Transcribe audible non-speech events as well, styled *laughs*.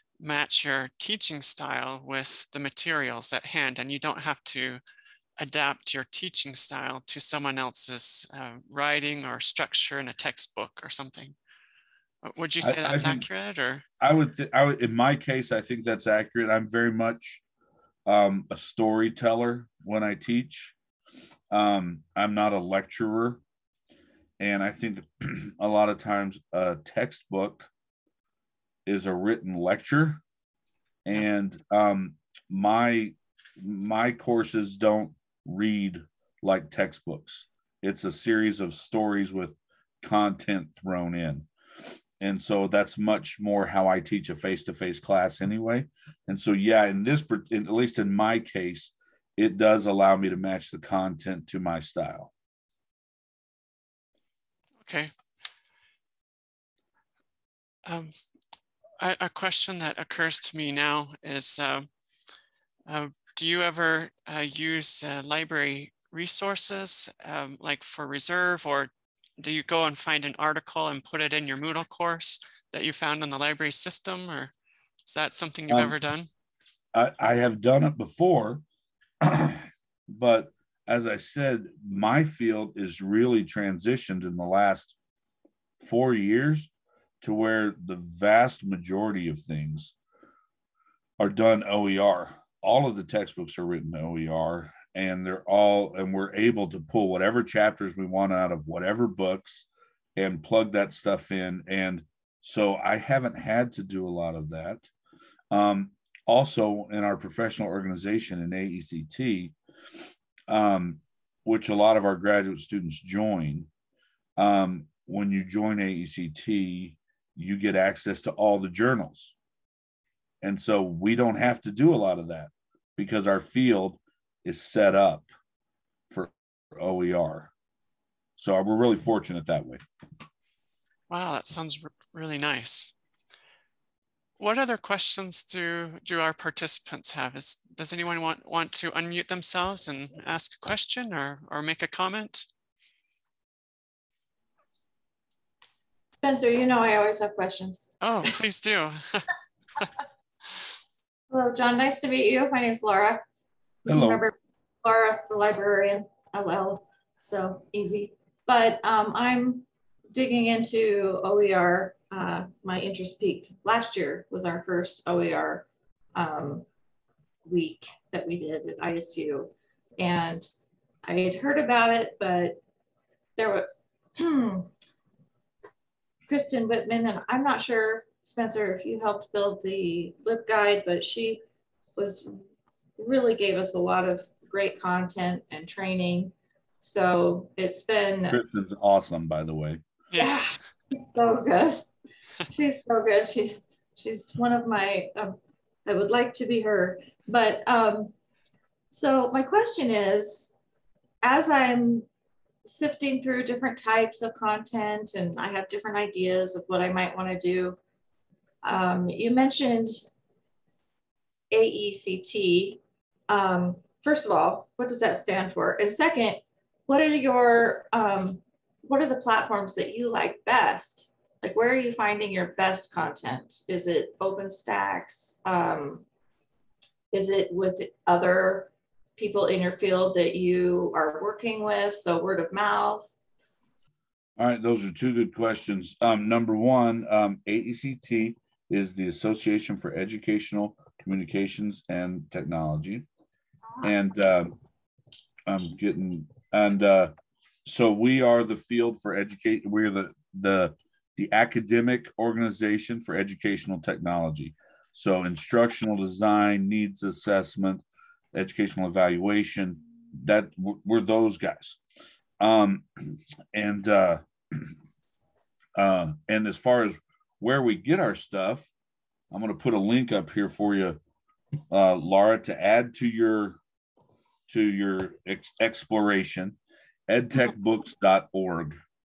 match your teaching style with the materials at hand and you don't have to adapt your teaching style to someone else's uh, writing or structure in a textbook or something. Would you say I, that's I think, accurate or? I would, th- I would, in my case, I think that's accurate. I'm very much um, a storyteller when I teach. Um, I'm not a lecturer. And I think *clears throat* a lot of times a textbook is a written lecture. And um, my my courses don't read like textbooks. It's a series of stories with content thrown in. And so that's much more how I teach a face to face class anyway. And so, yeah, in this, in, at least in my case, it does allow me to match the content to my style. Okay. Um, a, a, question that occurs to me now is, uh, uh, do you ever uh, use uh, library resources um, like for reserve or do you go and find an article and put it in your Moodle course that you found on the library system or is that something you've um, ever done? I, I have done it before, *clears throat* but as I said, my field is really transitioned in the last four years to where the vast majority of things are done OER all of the textbooks are written in OER and they're all and we're able to pull whatever chapters we want out of whatever books and plug that stuff in and so I haven't had to do a lot of that. Um, also in our professional organization in AECT, um, which a lot of our graduate students join, um, when you join AECT, you get access to all the journals and so we don't have to do a lot of that because our field is set up for OER. So we're really fortunate that way. Wow, that sounds really nice. What other questions do, do our participants have? Is, does anyone want, want to unmute themselves and ask a question or, or make a comment? Spencer, you know I always have questions. Oh, please do. *laughs* *laughs* Hello, John. Nice to meet you. My name is Laura. Hello. remember Laura, the librarian, LL. So easy. But um, I'm digging into OER. Uh, my interest peaked last year with our first OER um, week that we did at ISU. And I had heard about it, but there were *clears throat* Kristen Whitman, and I'm not sure Spencer, if you helped build the LibGuide, but she was really gave us a lot of great content and training. So it's been Kristen's awesome, by the way. Yeah, she's so good. she's so good. She's she's one of my. Um, I would like to be her, but um, so my question is, as I'm sifting through different types of content and I have different ideas of what I might want to do, um, you mentioned AECT. Um, first of all, what does that stand for? And second, what are your um, what are the platforms that you like best? Like, where are you finding your best content? Is it OpenStax? Um, is it with other people in your field that you are working with? So word of mouth. All right, those are two good questions. Um, number one, um, AECT is the Association for Educational Communications and Technology. And uh, I'm getting, and uh, so we are the field for educate, we're the, the, the academic organization for educational technology. So instructional design, needs assessment, educational evaluation, that we're those guys. Um, and uh, *clears throat* uh, and as far as where we get our stuff, I'm going to put a link up here for you uh, Laura, to add to your to your ex- exploration, edtechbooks.org.